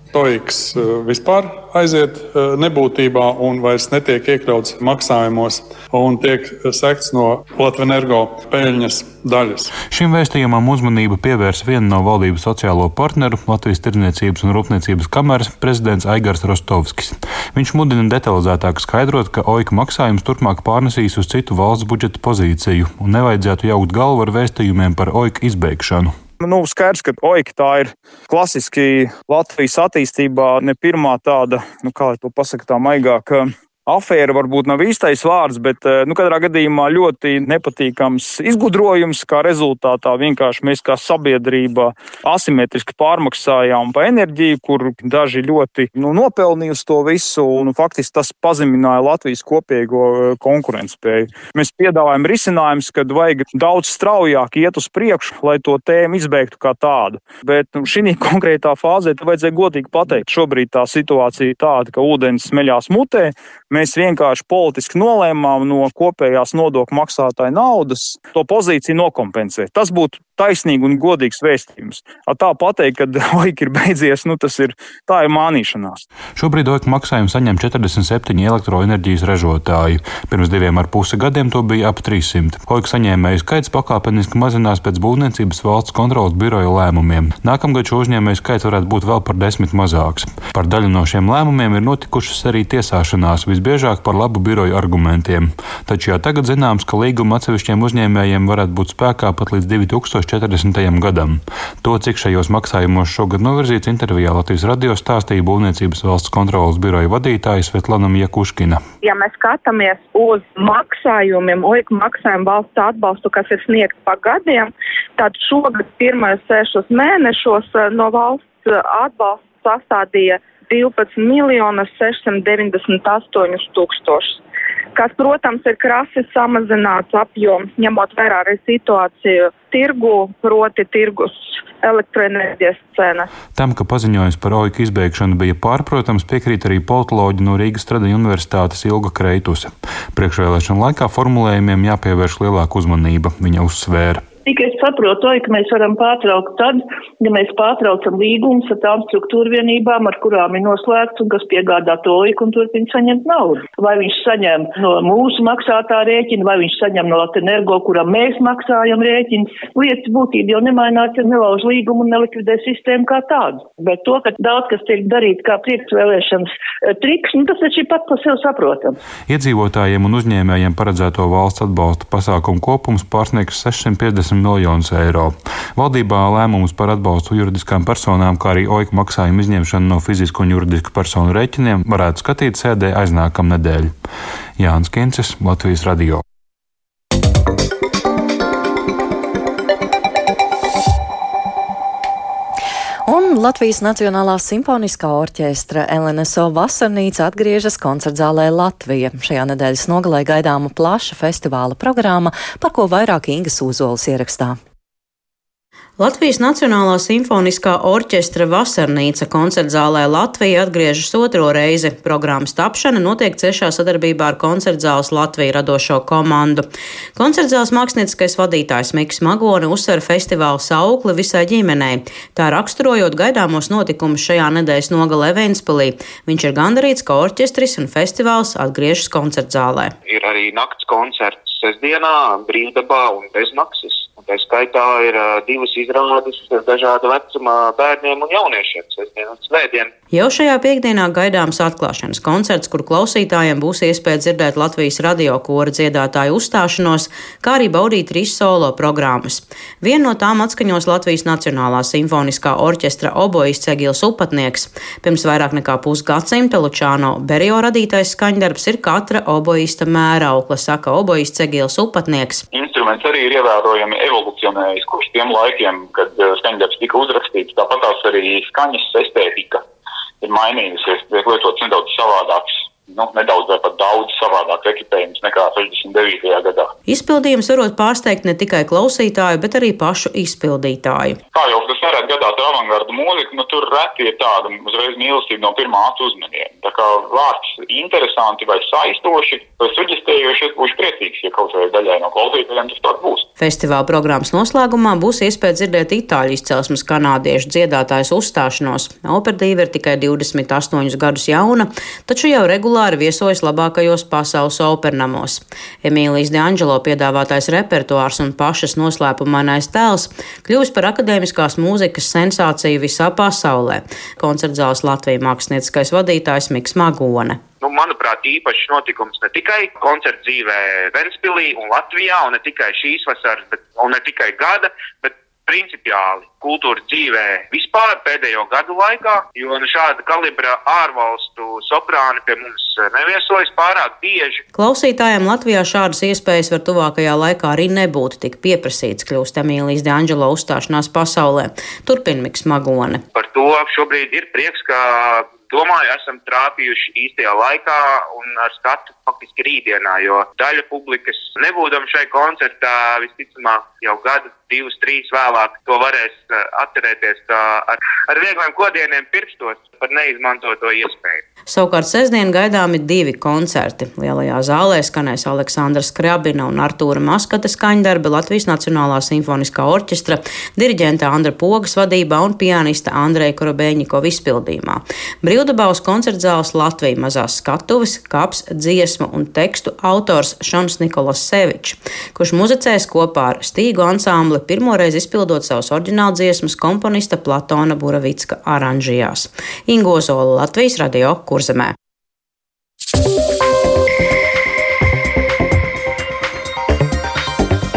Toiks eh, vispār aiziet eh, nebūtībā un vairs netiek iekļauts maksājumos un tiek sekts no Latvijas energo peļņas daļas. Šim vēstījumam uzmanību pievērs viena no valdības sociālo partneru Latvijas Tirdzniecības un Rūpniecības kameras prezidents Aigars Rostovskis. Viņš mudina detalizētāk skaidrot, ka OIK maksājums turpmāk pārnesīs uz citu valsts budžeta pozīciju un nevajadzētu jaukt galvu ar vēstījumiem par OIK izbeigšanu. Nu, skaidrs, ka oika tā ir klasiski Latvijas attīstībā ne pirmā tāda, nu, kā to pasaka tā maigāk, afēra varbūt nav īstais vārds, bet eh, nu, katrā gadījumā ļoti nepatīkams izgudrojums, kā rezultātā vienkārši mēs kā sabiedrība asimetriski pārmaksājām pa enerģiju, kur daži ļoti nu, nopelnīja uz to visu, un faktiski tas pazemināja Latvijas kopīgo eh, konkurētspēju. Mēs piedāvājam risinājumus, kad vajag daudz straujāk iet uz priekšu, lai to tēmu izbeigtu kā tādu. Bet nu, šī konkrētā fāzē vajadzēja godīgi pateikt, šobrīd tā situācija ir tāda, ka ūdens smeļās mutē. Mēs vienkārši politiski nolēmām no kopējās nodokļu maksātāja naudas to pozīciju nokompensēt. Tas būtu taisnīgi un godīgs vēstījums. Ar tā pateikt, ka oika ir beidzies, nu, tas ir, tā ir mānīšanās. Šobrīd oika maksājumu saņem 47 elektroenerģijas ražotāji. Pirms diviem ar pusi gadiem to bija ap 300. Oika saņēmēju skaits pakāpeniski mazinās pēc būvniecības valsts kontrolas biroja lēmumiem. Nākamgad šo uzņēmēju skaits varētu būt vēl par desmit mazāks. Par daļu no šiem lēmumiem ir notikušas arī tiesāšanās, visbiežāk par labu biroju argumentiem. Taču jau tagad zināms, ka līguma atsevišķiem uzņēmējiem varētu būt spēkā pat līdz 2000. 2040. gadam. To, cik šajos maksājumos šogad novirzīts, intervijā Latvijas radio stāstīja Būvniecības valsts kontrolas biroja vadītāja Svetlana Jakuškina. Ja mēs skatāmies uz maksājumiem, OIK maksājumu valsts atbalstu, kas ir sniegts pa gadiem, tad šogad pirmajos sešos mēnešos eh, no valsts eh, atbalsta sastādīja 12 miljonus 698 tūkstošus kas, protams, ir krasi samazināts apjoms, ņemot vērā arī situāciju tirgu, proti tirgus elektroenerģijas cenas. Tam, ka paziņojums par OIK izbeigšanu bija pārprotams, piekrīt arī politoloģi no Rīgas Tradiņu universitātes Ilga Kreituse. Priekšvēlēšana laikā formulējumiem jāpievērš lielāka uzmanība, viņa uzsvēra. Tikai es saprotu, ka mēs varam pārtraukt tad, ja mēs pārtraucam līgumus ar tām struktūra vienībām, ar kurām ir noslēgts un kas piegādā to oiku un turpina saņemt naudu. Vai viņš saņem no mūsu maksātā rēķina, vai viņš saņem no Latenergo, kuram mēs maksājam rēķinu. Lietas būtība jau nemainās, ja nelauž līgumu un nelikvidē sistēmu kā tādu. Bet to, ka daudz kas tiek darīt kā priekšvēlēšanas eh, triks, nu tas taču ir pat par sevi saprotams. Iedzīvotājiem un uzņēmējiem paredzēto valsts atbalsta pasākumu kopums pārsniegs 650 miljonus eiro. Valdībā lēmumus par atbalstu juridiskām personām, kā arī oika maksājumu izņemšanu no fizisku un juridisku personu rēķiniem varētu skatīt sēdē aiznākam nedēļ. Jānis Kincis, Latvijas Radio. Un Latvijas Nacionālā simfoniskā orķestra LNSO vasarnīca atgriežas koncertzālē Latvija. Šajā nedēļas nogalē gaidāma plaša festivāla programma, par ko vairāk Ingas Uzols ierakstā. Latvijas Nacionālā simfoniskā orķestra vasarnīca koncertzālē Latvija atgriežas otro reizi. Programmas tapšana notiek ciešā sadarbībā ar koncertzāles Latviju radošo komandu. Koncertzāles mākslinieckais vadītājs Miks Magoni uzsver festivālu saukli visai ģimenei, tā raksturojot gaidāmos notikumus šajā nedēļas nogalē Ventspilī. Viņš ir gandarīts, ka orķestris un festivāls atgriežas koncertzālē. Ir arī nakts koncerts sestdienā, brīvdabā un bezmaksas. Tā skaitā ir uh, divas izrādes dažāda vecuma bērniem un jauniešiem, sestdien un svētdien. Jau šajā piekdienā gaidāms atklāšanas koncerts, kur klausītājiem būs iespēja dzirdēt Latvijas radio kora dziedātāju uzstāšanos, kā arī baudīt trīs solo programmas. Vienu no tām atskaņos Latvijas Nacionālā simfoniskā orķestra obojists Egils Upatnieks. Pirms vairāk nekā pusgadsimta Lučāno Berio radītais skaņdarbs ir katra obojista mēraukla, saka obojists Egils Upatnieks. Instruments arī ir ievērojami evolucionējis kopš tiem laikiem, kad eh, skaņdarbs tika uzrakstīts. Tāpat tās arī skaņas estētika ir mainījusies, tiek lietots nedaudz savādāks nu, nedaudz vai pat daudz savādāk ekipējums nekā 69. gadā. Izpildījums varot pārsteigt ne tikai klausītāju, bet arī pašu izpildītāju. Kā jau tas nereti gadās ar avangardu mūziku, nu, tur reti ir tāda uzreiz mīlestība no pirmā atu uzmaniena. Tā kā vārds interesanti vai saistoši vai suģistējoši, es būšu priecīgs, ja kaut vai daļai no klausītājiem tas tāds būs. Festivāla programmas noslēgumā būs iespēja dzirdēt itāļu izcelsmes kanādiešu dziedātājs uzstāšanos. Operdīva ir tikai 28 gadus jauna, taču jau regulāri regulāri viesojas labākajos pasaules opernamos. Emīlijas D'Angelo piedāvātais repertuārs un pašas noslēpumainais tēls kļuvis par akadēmiskās mūzikas sensāciju visā pasaulē. Koncertzāles Latvijas mākslinieckais vadītājs Miks Magone nu, manuprāt, īpašs notikums ne tikai koncerta dzīvē Ventspīlī un Latvijā, un ne tikai šīs vasaras, bet, ne tikai gada, bet principiāli kultūras dzīvē vispār pēdējo gadu laikā, jo nu, šāda kalibra ārvalstu soprāni pie mums neviesojas pārāk bieži. Klausītājiem Latvijā šādas iespējas var tuvākajā laikā arī nebūt tik pieprasīts, kļūst Emīlijas D'Angelo uzstāšanās pasaulē. Turpin Miks Magone. Par to šobrīd ir prieks, ka domāju, esam trāpījuši īstajā laikā un ar skatu faktiski rītdienā, jo daļa publikas nebūdam šai koncertā visticamāk jau gadu, divus, trīs vēlāk to varēs eh, atcerēties ar, ar viegliem kodieniem pirkstos par neizmantoto iespēju. Savukārt sestdien gaidāmi divi koncerti. Lielajā zālē skanēs Aleksandra Skrabina un Artūra Maskata skaņdarbi Latvijas Nacionālā simfoniskā orķestra, diriģenta Andra Pogas vadībā un pianista Andreja Korobēņikova izpildījumā. Brīvdabā uz koncertzāles Latvija mazās skatuves, kaps, dziesmu un tekstu autors Šons Nikolas Sevičs, kurš muzicēs kopā ar Stīgu ansambli pirmoreiz izpildot savus oriģināldziesmas komponista Platona Buravicka aranžijās. Ingo Zola Latvijas radio kurzemē.